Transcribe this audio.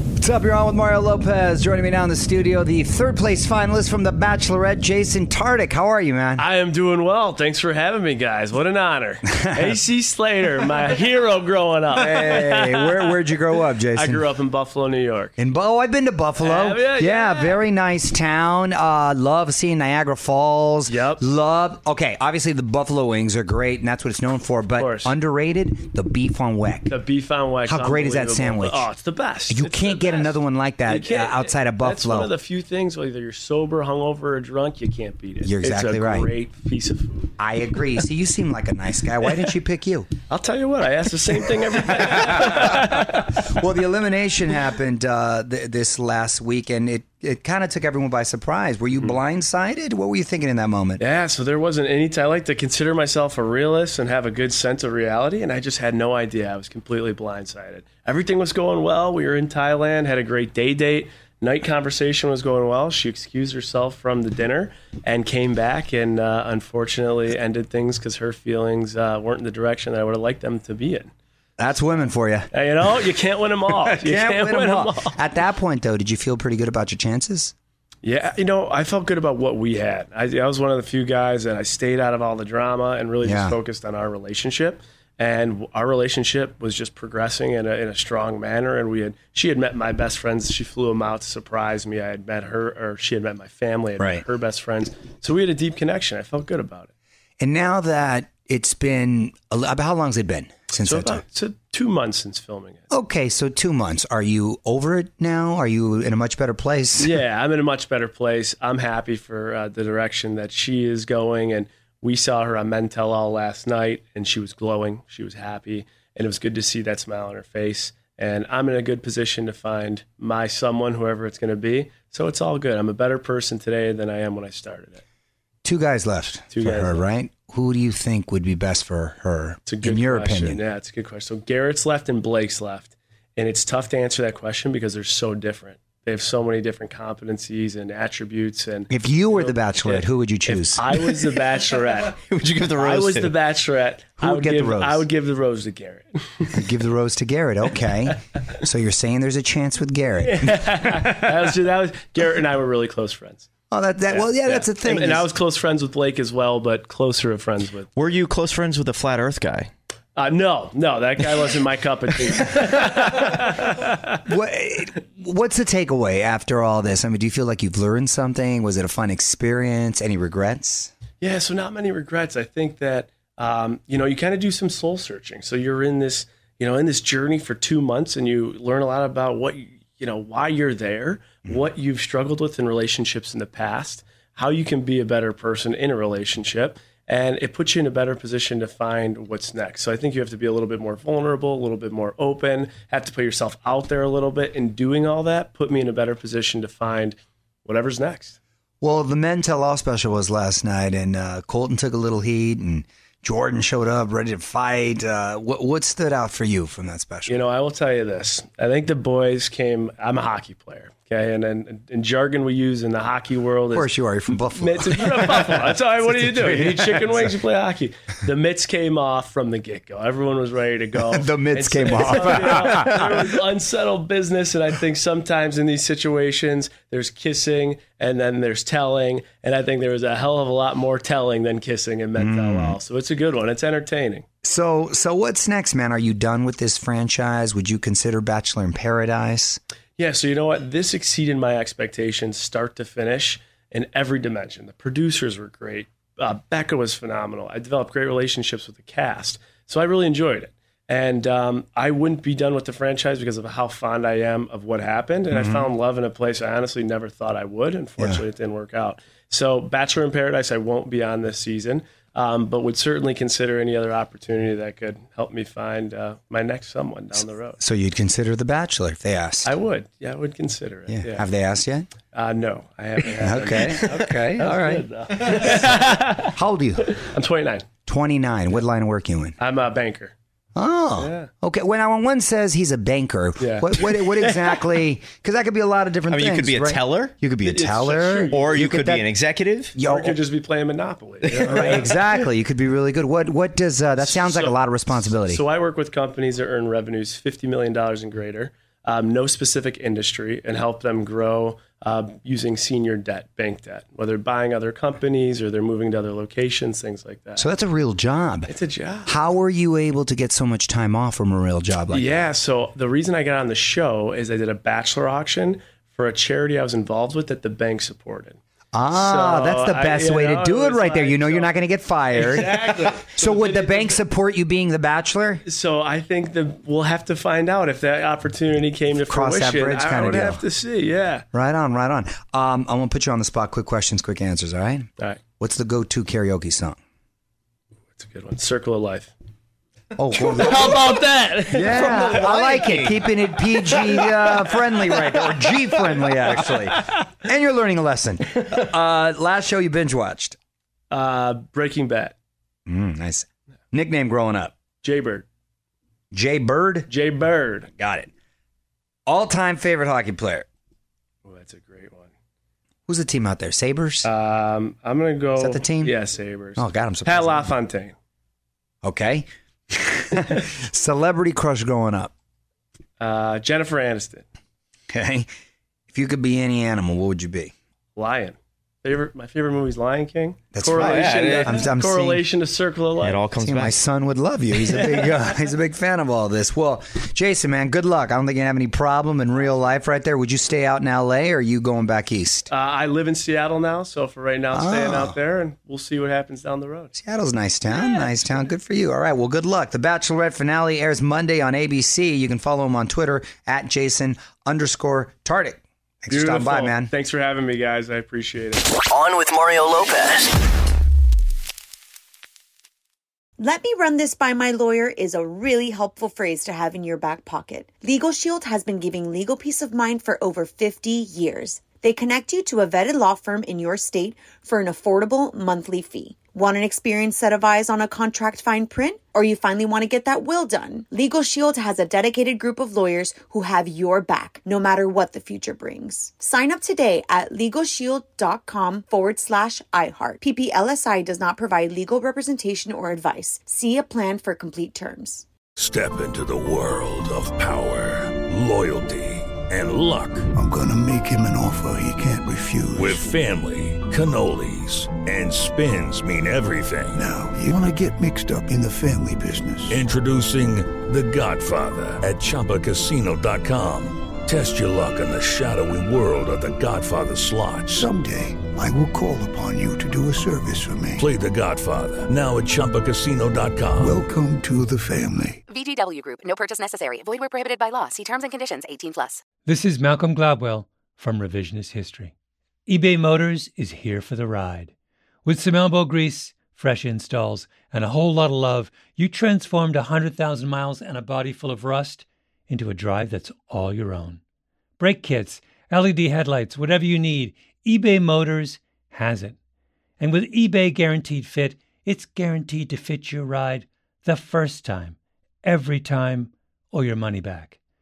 What's up? You're on with Mario Lopez. Joining me now in the studio, the third place finalist from The Bachelorette, Jason Tardik. How are you, man? I am doing well. Thanks for having me, guys. What an honor. AC Slater, my hero growing up. Hey, where, where'd you grow up, Jason? I grew up in Buffalo, New York. In Bu- oh, I've been to Buffalo. Have ya? Yeah. very nice town. Uh, love seeing Niagara Falls. Yep. Love. Okay, obviously the Buffalo wings are great, and that's what it's known for. But course. underrated, the beef on weck. The beef on wax. How great is that unbelievable. sandwich? Oh, it's the best. you It's can't the get best. another one like You that uh, can't- outside of That's one Buffalo. of the few things, whether you're sober, hungover, or drunk, you can't beat it. You're exactly it's a right. great piece of food. I agree. See, you seem like a nice guy. Why didn't she pick you? I'll tell you what, I ask the same thing every day. Well, the elimination happened uh, th- this last week, and it, it kind of took everyone by surprise. Were you blindsided? What were you thinking in that moment? Mm. Yeah, so there wasn't any. I like to consider myself a realist and have a good sense of reality, and I just had no idea. I was completely blindsided. Everything was going well. We were in Thailand, had a great day date. Night conversation was going well. She excused herself from the dinner and came back, and uh, unfortunately ended things because her feelings uh, weren't in the direction that I would have liked them to be in. That's women for you. Uh, You know, you can't win them all. You can't, win, them all. At that point, though, did you feel pretty good about your chances? Yeah, you know, I felt good about what we had. I, I was one of the few guys that I stayed out of all the drama and really Yeah. just focused on our relationship. And our relationship was just progressing in a, in a strong manner. And we had she had met my best friends. She flew them out to surprise me. I had met her, or she had met my family, I had met Right. her best friends. So we had a deep connection. I felt good about it. And now that it's been, a li- about how long has it been since So that time? about so two months since filming it. Okay, so two months. Are you over it now? Are you in a much better place? yeah, I'm in a much better place. I'm happy for uh, the direction that she is going. And we saw her on Mentel all last night, and she was glowing. She was happy. And it was good to see that smile on her face. And I'm in a good position to find my someone, whoever it's going to be. So it's all good. I'm a better person today than I am when I started it. Two guys left Two for guys her, left. right? Who do you think would be best for her, It's a good in your question. opinion? Yeah, it's a good question. So Garrett's left and Blake's left. And it's tough to answer that question because they're so different. They have so many different competencies and attributes. And If you were the Bachelorette, who would you choose? I was the bachelorette. would you give the I was the bachelorette. Who I would would get the give rose? I would give the rose to Garrett. Give the rose to Garrett. Okay. so you're saying there's a chance with Garrett. That was, that was Garrett and I were really close friends. Oh, that, that well, yeah, that's a And- thing. And, I was close friends with Blake as well, but closer of friends with. Were you close friends with the flat Earth guy? Uh, no, no, that guy wasn't my cup of tea. What, what's the takeaway after all this? I mean, do you feel like you've learned something? Was it a fun experience? Any regrets? Yeah, so not many regrets. I think that um, you know you kind of do some soul searching. So you're in this you know in this journey for two months, and you learn a lot about what you, you know why you're there, what you've struggled with in relationships in the past, how you can be a better person in a relationship, and it puts you in a better position to find what's next. So I think you have to be a little bit more vulnerable, a little bit more open, have to put yourself out there a little bit. And doing all that put me in a better position to find whatever's next. Well, the men tell all special was last night, and uh, Colton took a little heat, and Jordan showed up ready to fight. Uh, what what stood out for you from that special? You know, I will tell you this. I think the boys came. I'm a hockey player, okay, and and, and jargon we use in the hockey of world. Is, course, you are. You're from Buffalo. Mitts is from Buffalo. That's all right. What do you do? You eat chicken wings. You play hockey. The mitts came off from the get go. Everyone was ready to go. The mitts came off. you know, there was unsettled business, and I think sometimes in these situations there's kissing and then there's telling, and I think there was a hell of a lot more telling than kissing in Mm. men fell off. So it's a good one. It's entertaining. So, so what's next, man? Are you done with this franchise? Would you consider Bachelor in Paradise? Yeah, so you know what? This exceeded my expectations, start to finish, in every dimension. The producers were great. Uh, Becca was phenomenal. I developed great relationships with the cast, so I really enjoyed it. And um, I wouldn't be done with the franchise because of how fond I am of what happened. And Mm-hmm. I found love in a place I honestly never thought I would. Unfortunately, it didn't work out. So, Bachelor in Paradise, I won't be on this season, um, but would certainly consider any other opportunity that could help me find uh, my next someone down the road. So you'd consider The Bachelor if they asked. I would. Yeah, I would consider it. yeah. yeah. Have they asked yet? Uh, no, I haven't. Had Okay. okay. All right. How old are you? them. I'm 29. 29. What line of work you in? I'm a banker. Oh, okay. When I- when one says he's a banker, Yeah. what, what what exactly? Because that could be a lot of different I mean, you things. could be a right? teller, You could be a It's- teller, or you, could, that- be an executive. Yo, Or I could just be playing Monopoly. right, exactly. You could be really good. What what does uh, that sounds like a So- lot of responsibility? So I work with companies that earn revenues $50 million and greater, um, no specific industry, and help them grow uh, using senior debt, bank debt, whether buying other companies or they're moving to other locations, things like that. so that's a real job. it's a job. How were you able to get so much time off from a real job like yeah so the reason i got on the show is i did a bachelor auction for a charity i was involved with that the bank supported Ah, So that's the I- best you way to know, do it it, was right there. like, You know, you're so- not going to get fired. exactly So, would the bank support you being the bachelor? So I think that we'll have to find out if that opportunity came to Cross that fruition. bridge I kinda would deal. have to see. Yeah. Right on, right on. Um, I'm going to put you on the spot. Quick questions, quick answers. All right. All right. What's the go-to karaoke song? That's a good one. Circle of life. Oh, well, How about that? yeah, I like it. Keeping it PG uh, friendly, right? Or G friendly, actually. And you're learning a lesson. Uh, last show you binge watched. Uh, Breaking Bad. Mm, nice. Nickname growing up. Jaybird. Jay Bird. Jay Bird. Got it. All-time favorite hockey player. Oh, that's a great one. Who's the team out there? Sabers. Um, I'm gonna go. Is that the team? Yeah, Sabers. oh God, I'm surprised. Pat LaFontaine. Okay. Celebrity crush growing up. Uh, Jennifer Aniston. Okay. If you could be any animal, what would you be? Lion. Favorite. My favorite movie is Lion King. That's right. correlation. Yeah, to, I'm- I'm seeing- correlation to Circle of Life. It all comes See, my back. son would love you. He's a big uh, he's a big fan of all this. Well, Jason, man, good luck. I don't think you have any problem in real life right there. Would you stay out in L.A. or are you going back east? Uh, I live in Seattle now, so for right now, staying Ah. out there, and we'll see what happens down the road. Seattle's a nice town. Nice town. Good for you. All right. Well, good luck. The Bachelorette finale airs Monday on ABC. You can follow him on Twitter at Jason underscore Tardic. Thanks for stopping by, Beautiful. man. Thanks for having me, guys. I appreciate it. On with Mario Lopez. Let me run this by my lawyer is a really helpful phrase to have in your back pocket. Legal Shield has been giving legal peace of mind for over 50 years. They connect you to a vetted law firm in your state for an affordable monthly fee. Want an experienced set of eyes on a contract fine print? Or you finally want to get that will done? Legal Shield has a dedicated group of lawyers who have your back, no matter what the future brings. Sign up today at LegalShield.com forward slash iHeart. PPLSI does not provide legal representation or advice. See a plan for complete terms. Step into the world of power, loyalty, and luck I'm gonna make him an offer he can't refuse. with family, cannolis, and spins mean everything. now, you wanna get mixed up in the family business. Introducing The Godfather at ChumbaCasino.com. Test your luck in the shadowy world of The Godfather slot. Someday, I will call upon you to do a service for me. Play The Godfather now at ChumbaCasino.com. Welcome to the family. VGW Group. No purchase necessary. Void where prohibited by law. See terms and conditions. 18 plus. This is Malcolm Gladwell from Revisionist History. eBay Motors is here for the ride. With some elbow grease, fresh installs, and a whole lot of love, you transformed a 100,000 miles and a body full of rust into a drive that's all your own. Brake kits, LED headlights, whatever you need, eBay Motors has it. And with eBay Guaranteed Fit, it's guaranteed to fit your ride the first time, every time, or your money back.